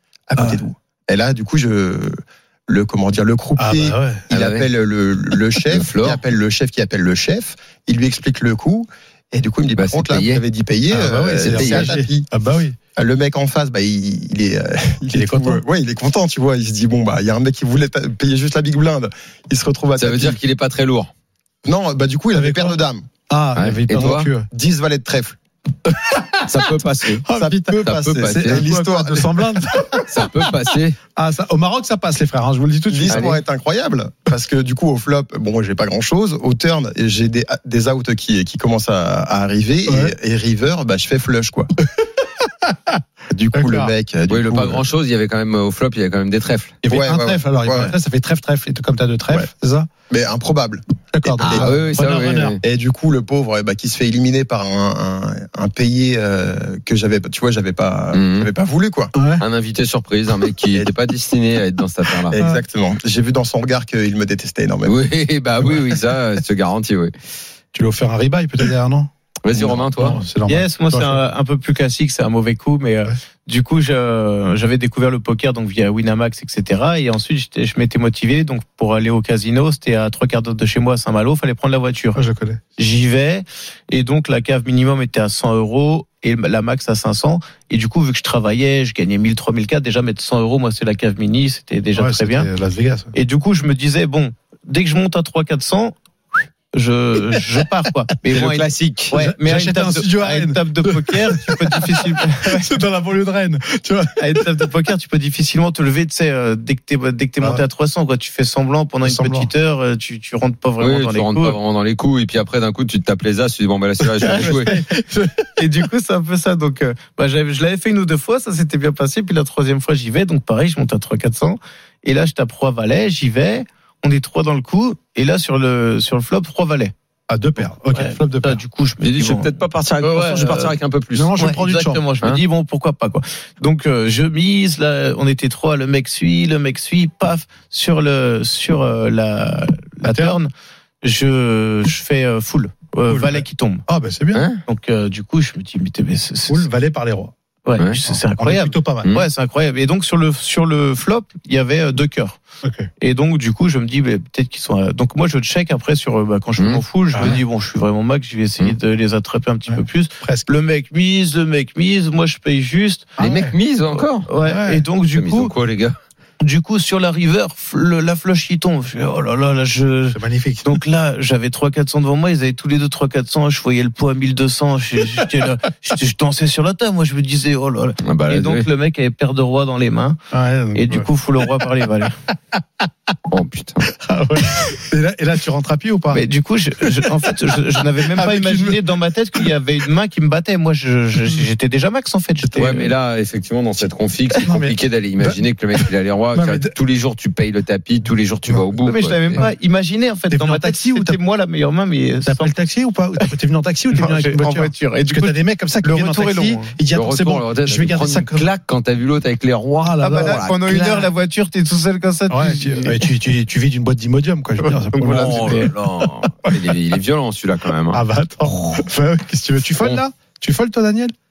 à côté Ah. de vous. Et là, du coup, je. Le, comment dire, le croupier Ah, bah ouais. il Ah ouais. appelle le, le Le chef, floor. il appelle le chef qui appelle le chef, il lui explique le coup, et du coup il me dit Bah, par c'est contre là payé. vous avez dit payer, Ah, bah ouais, euh, c'est c'est à payé. tapis. Ah, bah oui. Le mec en face, bah, il, il est, euh, Il est tout, content. euh, ouais, il est content, tu vois. Il se dit bon bah il y a un mec qui voulait pa- payer juste la big blind, il se retrouve à Ça veut tapis. dire qu'il est pas très lourd. Non, bah du coup il avait Avec paire quoi de dames, Ah, Ouais. il avait Et hyper toi dans le cul. 10 valets de trèfle. Ça peut passer. Ah, ça, putain. peut ça passer. peut passer. C'est- C'est l'histoire L'histoire, de 100 blindes. Ça peut passer. Ah, ça, au Maroc, ça passe, les frères. hein, je vous le dis tout de suite. L'histoire est incroyable parce que du coup au flop, bon moi j'ai pas grand chose. Au turn j'ai des, des outs qui, qui commencent à, à arriver Ouais. et, et river bah je fais flush quoi. du coup le D'accord. mec, euh, du Oui, le coup, pas euh, grand chose, il y avait quand même euh, au flop, il y avait quand même des trèfles. Il y avait Ouais, un ouais, trèfle, alors. il y avait ouais. un trèfle, ça fait trèfle, trèfle, et tout comme t'as deux trèfles, Ouais. c'est ça mais improbable. D'accord. Ah, donc, euh, Ah oui, oui, ça runner, oui, runner. oui. Et du coup le pauvre eh bah, qui se fait éliminer par un, un, un payé euh, que j'avais tu vois j'avais pas Mhm. j'avais pas voulu quoi. Ouais. Un invité surprise, un mec qui n'était pas destiné à être dans cette affaire-là. Exactement. J'ai vu dans son regard qu'il me détestait énormément. Oui, bah oui, oui, ça, euh, se garantit, oui. Tu lui as offert un rebuy, peut-être, derrière, non Vas-y, Romain, toi. Non, C'est normal. Yes, moi c'est un, un peu plus classique, c'est un mauvais coup, mais euh, du coup je- j'avais découvert le poker donc via Winamax, etc. Et ensuite j'étais- je m'étais motivé donc pour aller au casino, c'était à trois quarts d'heure de chez moi à Saint-Malo, fallait prendre la voiture. Ah, je le connais. J'y vais et donc la cave minimum était à 100 euros et la max à 500. Et du coup vu que je travaillais, je gagnais 1000, 3000, 4 déjà mettre 100 euros, moi c'est la cave mini, c'était déjà Ouais, très c'était bien. Las Vegas. ouais. Et du coup, je me disais, bon, dès que je monte à 3-400, je, je pars, quoi. Mais C'est bon, le à une- classique. ouais, mais à une, J'achète table un studio de, à à une Rennes. table de poker, tu peux difficilement, C'est dans la banlieue de Rennes. Tu vois à une table de poker, tu peux difficilement te lever, tu sais, euh, dès que t'es, dès que t'es Ah monté ouais. à 300, quoi. Tu fais semblant pendant une Semblant. petite heure, euh, tu, tu rentres pas vraiment Oui, dans tu les rentres pas cours. vraiment dans les coups, et puis après, d'un coup, tu te tapes les as, tu dis, bon, bah là, celui-là, je vais jouer. Et du coup, c'est un peu ça. Donc, euh, bah, j'avais- je l'avais fait une ou deux fois, ça s'était bien passé. Puis la troisième fois, j'y vais. Donc, pareil, je monte à 300-400. Et là, je tape 3 valets, j'y vais. On est trois dans le coup. Et là, sur le, sur le flop, trois valets. Ah, deux paires. Ok, Ouais. flop de Là, paires. du coup, je me J'ai dit, dis, je vais bon, peut-être pas partir avec Ouais, 300, je vais ouais, partir euh, avec un peu plus. Non, je ouais, prends du champ. exactement. Je Hein me dis bon, pourquoi pas quoi. Donc euh, je mise. Là, on était trois. Le mec suit. Le mec suit. Paf sur le sur euh, la la turn. Je je fais euh, full euh, Full, valet ouais. qui tombe. Ah, bah, c'est bien. Hein Donc euh, du coup, je me dis mais, t'es- mais c'est c'est- Cool, valet par les rois. ouais, Ouais. c'est c'est On est incroyable. plutôt pas mal. Mm. Ouais, c'est incroyable. Et donc sur le sur le flop, il y avait euh, deux cœurs. Ok. Et donc, du coup, je me dis, mais peut-être qu'ils sont. à- Donc, moi, je check après sur. euh, Bah, quand je Mhm. m'en fous, je Ah me ouais. Mmh. dis, bon, je suis vraiment max, je vais essayer Mhm. de les attraper un petit Ouais. peu plus. Presque. Le mec mise, le mec mise, moi, je paye juste. Les Ah ouais. mecs misent encore. Ouais. Ouais. Et donc, Ils du misent en coup, quoi, les gars? du coup, sur la river, f- le- la flush qui tombe. Je fais, oh là là, là, je. C'est magnifique. Donc là, j'avais 3-400 devant moi, ils avaient tous les deux 3-400, je voyais le poids à 1200, je- j'étais là, j'étais- je dansais sur la table, moi je me disais, oh là là. Ah bah, Et là, donc le mec avait paire de roi dans les mains, Ouais, donc, et du ouais. coup, fout le roi par les valets. Oh putain. Ah ouais. et, là, et là, tu rentres à pied ou pas Mais du coup, je, je- en fait, je, je n'avais même pas Avec une imaginé dans ma tête qu'il y avait une main qui me battait. Moi, je- je- j'étais déjà max en fait. J'étais- Ouais, mais là, effectivement, dans cette config, c'est Non, mais- compliqué d'aller bah, imaginer que le mec, il a les rois. Non, que mais- Tous les jours, tu payes le tapis, tous les jours, tu vas au bout. Ouais, mais je quoi. l'avais même pas imaginé en fait T'es dans venu ma en tête. taxi ou C'était moi la meilleure main, mais T'as pris le taxi ou pas Ou T'es t'es venu en taxi ou t'es Non, venu avec j'ai- une en voiture voiture. Et du Parce coup, que t'as des mecs comme ça qui le viennent en retour est taxi, long, hein. ils disent Le attends, c'est retour, bon, alors, t'as- je vais tu garder prends ça une comme claque quand t'as vu l'autre avec les rois. là, Ah, là, ah bah là, voilà, pendant une clair. heure la voiture, t'es tout seul comme ça. Euh, Ouais, tu- tu, ouais, tu, tu, tu vis d'une boîte d'immodium, quoi. Je veux dire, ça peut- Donc voilà, Oh là là. Il est, il est violent celui-là quand même. hein. Ah bah Oh. attends. Enfin, Qu'est-ce que tu veux Tu folles Bon. là Tu folles toi, Daniel